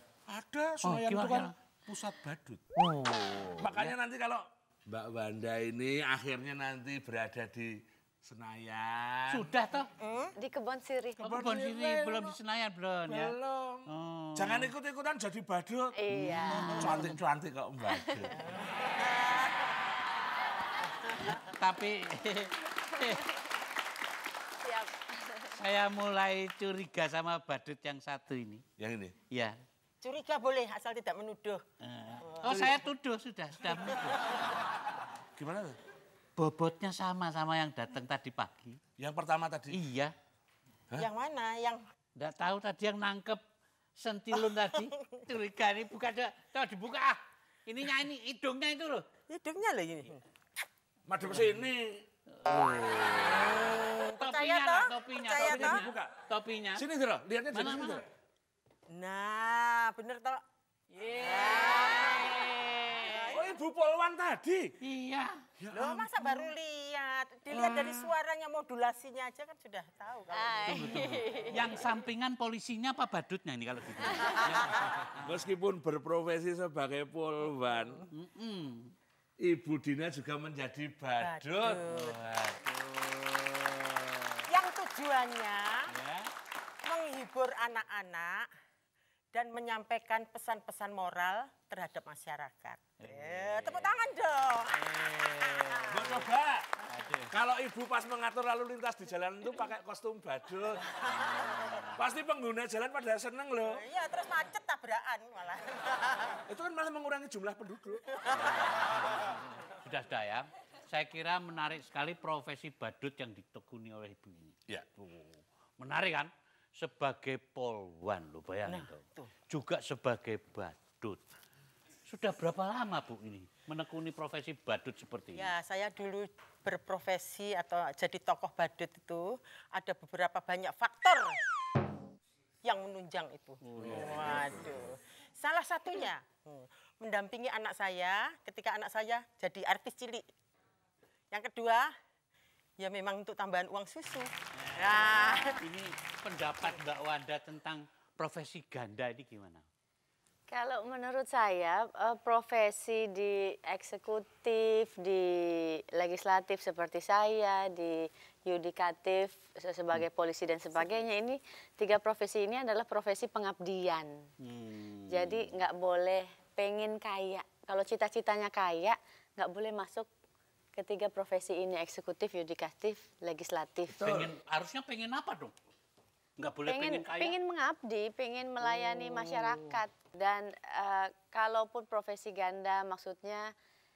Ada, Senayan itu gimana, kan pusat badut. Oh. Makanya nanti kalau Mbak Wanda ini akhirnya nanti berada di Senayan. Sudah toh? Di kebon sirih. Oh, kebon sini belum di Senayan belum ya? Belum. Oh. Jangan ikut-ikutan jadi badut. Iya. Cantik-cantik kok badut. Tapi Siap. saya mulai curiga sama badut yang satu ini. Yang ini. Ya. Curiga boleh asal tidak menuduh. Eh, Oh saya tuduh sudah, sudah menuduh. Gimana tuh? Bobotnya sama sama yang datang tadi pagi. Yang pertama tadi. Iya. Yang mana? Yang Nggak tahu tadi yang nangkep sentilun tadi. Curiga ini buka ada. Coba dibuka ah. Ininya ini hidungnya itu loh. hidungnya loh ini. Madep sini. Percaya Topinya toh? lah, topinya. Percaya topinya. toh? Dibuka. Topinya. Sini Dro, lihatnya dari sini. Nah, bener toh. Oh ibu polwan tadi. Iya. Ya Loh, masa baru lihat? Dilihat dari suaranya, modulasinya aja kan sudah tahu. Kalau Ay. Yang sampingan polisinya apa badutnya ini kalau gitu? Meskipun berprofesi sebagai polwan, Mm-mm. Ibu Dina juga menjadi badut. Yang tujuannya Ya. menghibur anak-anak dan menyampaikan pesan-pesan moral terhadap masyarakat. Eh, tepuk tangan dong. Mau coba? Kalau ibu pas mengatur lalu lintas di jalan itu pakai kostum badut. Pasti pengguna jalan pada seneng loh. Iya, terus macet tabrakan malah. Itu kan malah mengurangi jumlah penduduk. Sudah, sudah ya. Saya kira menarik sekali profesi badut yang ditekuni oleh ibu ini. Ya. Tuh, Menarik kan? Sebagai polwan, lo bayangin tuh. tuh. Juga sebagai badut. Sudah berapa lama Bu ini menekuni profesi badut seperti ini? Ya, saya dulu berprofesi atau jadi tokoh badut itu ada beberapa banyak faktor yang menunjang itu. Waduh. Salah satunya hmm, mendampingi anak saya ketika anak saya jadi artis cilik. Yang kedua, ya memang untuk tambahan uang susu. Nah, Ini pendapat Mbak Wanda tentang profesi ganda ini gimana? Kalau menurut saya eh, profesi di eksekutif, di legislatif seperti saya, di yudikatif se- sebagai polisi dan sebagainya ini tiga profesi ini adalah profesi pengabdian. Hmm. Jadi nggak boleh pengen kaya. Kalau cita-citanya kaya nggak boleh masuk ketiga profesi ini eksekutif, yudikatif, legislatif. Pengen, harusnya pengen apa dong? Nggak boleh pengen, pengen, kaya? Oh. pengen mengabdi, pengen melayani masyarakat. Dan eh, kalaupun profesi ganda maksudnya